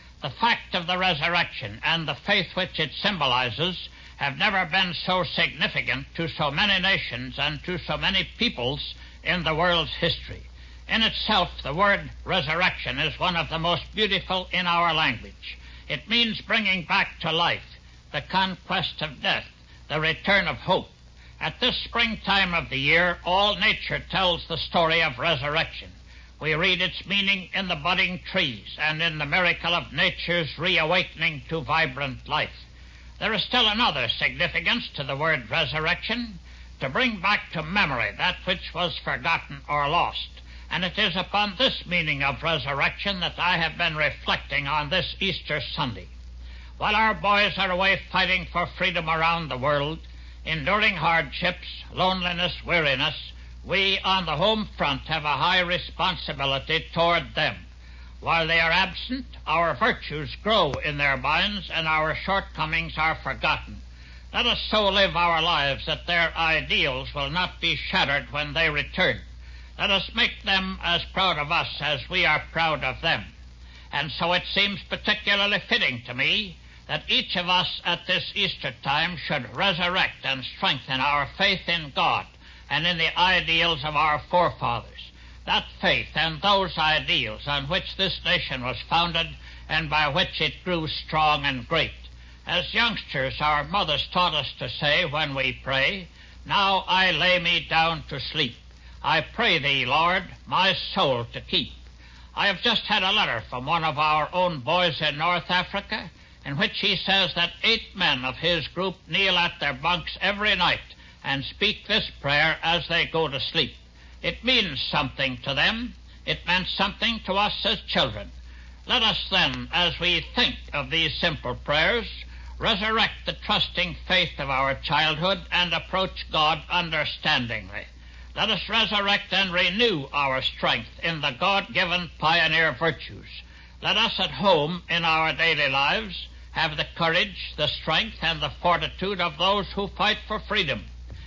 The fact of the resurrection and the faith which it symbolizes have never been so significant to so many nations and to so many peoples in the world's history. In itself, the word resurrection is one of the most beautiful in our language. It means bringing back to life, the conquest of death, the return of hope. At this springtime of the year, all nature tells the story of resurrection. We read its meaning in the budding trees and in the miracle of nature's reawakening to vibrant life. There is still another significance to the word resurrection to bring back to memory that which was forgotten or lost. And it is upon this meaning of resurrection that I have been reflecting on this Easter Sunday. While our boys are away fighting for freedom around the world, enduring hardships, loneliness, weariness, we on the home front have a high responsibility toward them. While they are absent, our virtues grow in their minds and our shortcomings are forgotten. Let us so live our lives that their ideals will not be shattered when they return. Let us make them as proud of us as we are proud of them. And so it seems particularly fitting to me that each of us at this Easter time should resurrect and strengthen our faith in God and in the ideals of our forefathers. That faith and those ideals on which this nation was founded and by which it grew strong and great. As youngsters, our mothers taught us to say when we pray, Now I lay me down to sleep. I pray thee, Lord, my soul to keep. I have just had a letter from one of our own boys in North Africa in which he says that eight men of his group kneel at their bunks every night and speak this prayer as they go to sleep. It means something to them. It meant something to us as children. Let us then, as we think of these simple prayers, resurrect the trusting faith of our childhood and approach God understandingly. Let us resurrect and renew our strength in the God given pioneer virtues. Let us at home in our daily lives have the courage, the strength, and the fortitude of those who fight for freedom,